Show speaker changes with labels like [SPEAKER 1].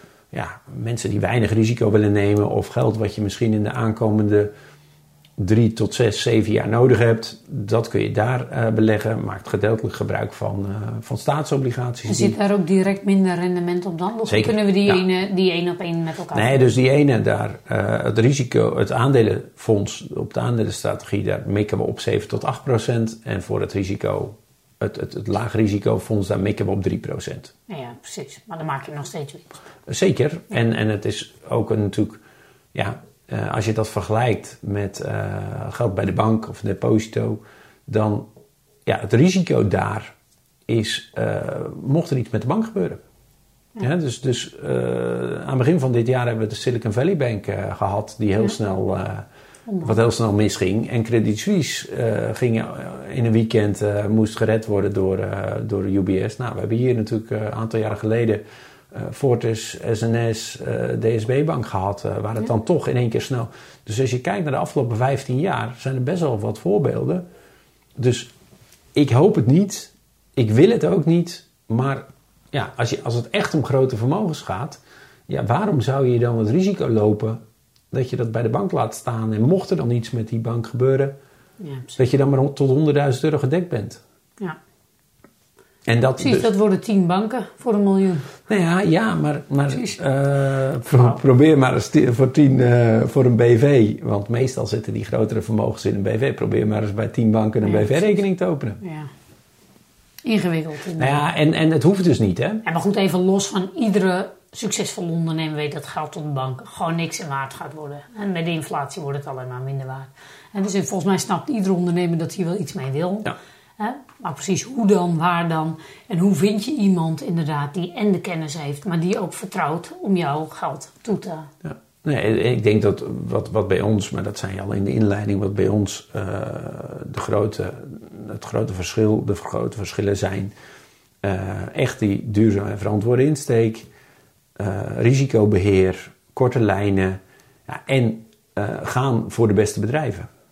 [SPEAKER 1] ja, mensen die weinig risico willen nemen of geld wat je misschien in de aankomende drie tot zes, zeven jaar nodig hebt, dat kun je daar uh, beleggen. Maakt gedeeltelijk gebruik van, uh, van staatsobligaties.
[SPEAKER 2] En zit daar ook direct minder rendement op dan? Of Zeker, kunnen we die, ja. ene, die één op één met elkaar
[SPEAKER 1] Nee, dus die ene daar, uh, het risico, het aandelenfonds op de aandelenstrategie, daar mikken we op 7 tot 8 procent. En voor het risico, het, het, het laag risicofonds, daar mikken we op 3 procent.
[SPEAKER 2] Ja, precies. Maar dan maak je nog steeds winst.
[SPEAKER 1] Zeker. Ja. En, en het is ook een, natuurlijk, ja, uh, als je dat vergelijkt met uh, geld bij de bank of een deposito, dan ja, het risico daar is, uh, mocht er iets met de bank gebeuren. Ja. Ja, dus dus aan het begin van dit jaar hebben we de Silicon Valley Bank gehad, die heel snel, wat heel snel misging. En Credit Suisse ging in een weekend, moest gered worden door, door de UBS. Nou, we hebben hier natuurlijk een aantal jaren geleden uh, Fortis, SNS, uh, DSB Bank gehad, uh, waar het ja. dan toch in één keer snel. Dus als je kijkt naar de afgelopen 15 jaar, zijn er best wel wat voorbeelden. Dus ik hoop het niet, ik wil het ook niet, maar ja, als, je, als het echt om grote vermogens gaat, ja, waarom zou je dan het risico lopen dat je dat bij de bank laat staan en mocht er dan iets met die bank gebeuren, ja, dat je dan maar tot 100.000 euro gedekt bent?
[SPEAKER 2] Ja. En dat, Precies, dus, dat worden tien banken voor een miljoen.
[SPEAKER 1] Nou ja, ja maar, maar uh, pro, probeer maar eens voor, tien, uh, voor een BV. Want meestal zitten die grotere vermogens in een BV. Probeer maar eens bij tien banken een ja, BV-rekening te openen.
[SPEAKER 2] Ja. Ingewikkeld.
[SPEAKER 1] Nou ja, en, en het hoeft dus niet, hè?
[SPEAKER 2] Ja, maar goed, even los van iedere succesvolle ondernemer weet dat geld tot de bank gewoon niks in waard gaat worden. En met de inflatie wordt het alleen maar minder waard. En dus volgens mij snapt iedere ondernemer dat hij wel iets mee wil.
[SPEAKER 1] Ja.
[SPEAKER 2] Hè? Maar precies hoe dan, waar dan en hoe vind je iemand inderdaad die en de kennis heeft, maar die ook vertrouwt om jouw geld toe te.
[SPEAKER 1] Ja. Nee, ik denk dat wat, wat bij ons, maar dat zei je al in de inleiding, wat bij ons uh, de grote, het grote verschil, de grote verschillen zijn. Uh, echt die duurzame en verantwoorde insteek, risicobeheer, korte lijnen ja, en gaan voor de beste bedrijven.